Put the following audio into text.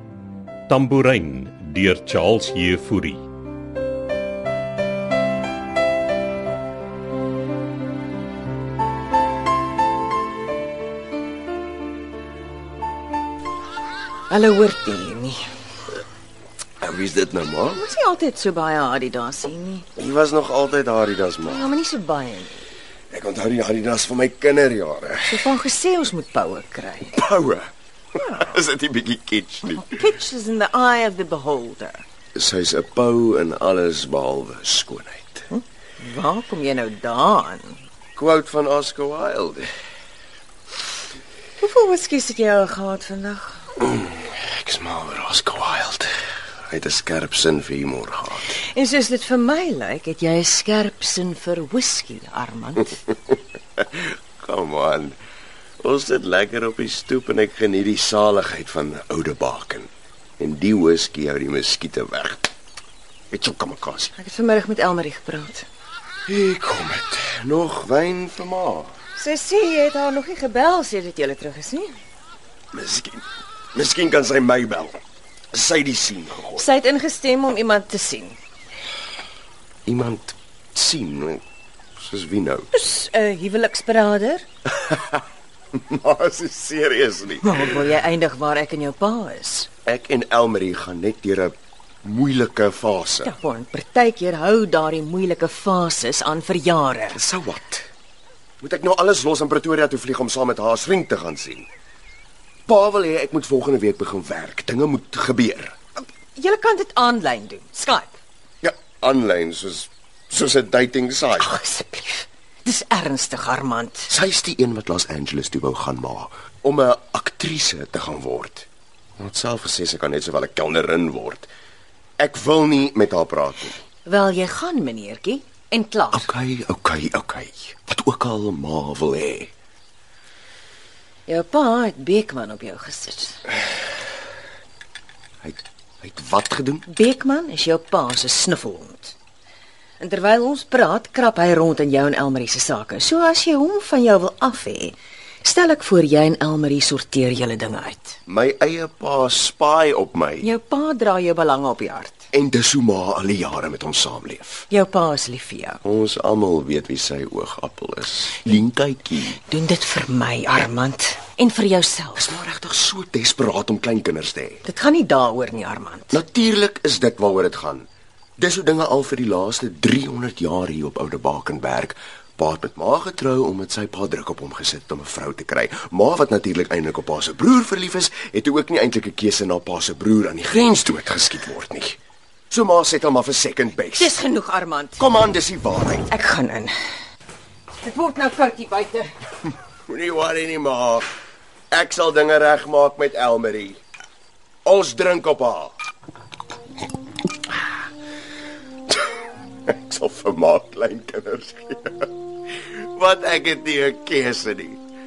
Tambourin deur Charles Jefouri. Hulle hoort nie nie. En wie is dit nou maar? Ons is nie altyd so baie Adidas hier nie. Jy was nog altyd Adidas maar. Ja, maar nie so baie nie. Ek onthou die Adidas van my kinderjare. So van gesê ons moet poue kry. Poue. is dit nie bietjie kitsch nie? Pitch is in the eye of the beholder. Sy's 'n pou in alles behalwe skoonheid. Waar kom jy nou daaraan? Quote van Oscar Wilde. Hoeveel whisky het jy al gehad vandag? Ek smaal oor Oscar Wilde. Hy het 'n skerp sin vir humor gehad. En soos dit vir my lyk, het jy 'n skerp sin vir whisky, Armand. Kom aan. Ons sit lekker op die stoep en ek geniet die saligheid van oude baken. En die whisky hou die muskiete weg. Ek sou kom kos. Ek het vanmiddag met Elmarie gepraat. Hier kom dit. Nog wyn vir ma. Sy sê jy het haar nog nie gebel sedert jy hulle terug is nie. Miskien. Miskien kan sy my bel. Sy die sien gehoor. Sy het ingestem om iemand te sien. Iemand sien. Soos wie nou? Dis 'n huweliksberader. Maar as jy serieus nie. Maar wil jy eindig waar ek en jou pa is? Ek en Elmarie gaan net deur 'n moeilike fase. Ja, want partykeer hou daardie moeilike fases aan vir jare. So wat? Moet ek nou alles los in Pretoria toe vlieg om saam met haar vriend te gaan sien? Pa wil hê ek moet volgende week begin werk. Dinge moet gebeur. Jy kan dit aanlyn doen. Skype. Ja, aanlyn soos soos 'n dating site. Ag asseblief. Dis ernstig, Armand. Sy's die een wat Los Angeles toe wou gaan ma om 'n aktrise te gaan word. Wat self gesê sy kan net sowel 'n kelnerin word. Ek wil nie met haar praat nie. Wel, jy gaan, meneertjie, en klaar. Okay, okay, okay. Wat ook al ma wil hê. Jou pa het Beekman op jou gesit. Hy het- hy het wat gedoen? Beekman is jou pa se snuffelhond. En terwyl ons praat, krap hy rond in jou en Elmarie se sake. So as jy hom van jou wil af hê, stel ek voor jy en Elmarie sorteer julle dinge uit. My eie pa spy op my Jou pa dra jou belange op die hart. en dis hoe ma al die jare met hom saamleef. Jou pa is lief vir jou. Ons almal weet wie sy oogappel is. Lientjie. Doen dit vir my, Armand, en vir Is jouself. maar regtig so desperaat om kleinkinders te hê. Dit gaan nie daaroor nie, Armand. Natuurlik is dit waaroor dit gaan. Dis hoe dinge al vir die laaste 300 jaar hier op Oude Bakenberg. Pa het met ma getrou omdat sy pa druk op hom gesit het om 'n vrou te kry. Ma wat natuurlik eintlik op pa se broer verlief is, het toe ook nie eintlik 'n keuse na pa se broer aan die grens doodgeskiet word nie. So ma sê dit al maar vir second best. Dis genoeg, Armand. Kom aan, dis die waarheid. Ek gaan in. Dit word nou koud hier buite. Moenie worry nie ma. Ek sal dinge regmaak met Elmarie. Ons drink op haar. Ek sal vir ma klein kinders gee. Want ek het nie 'n keuse nie.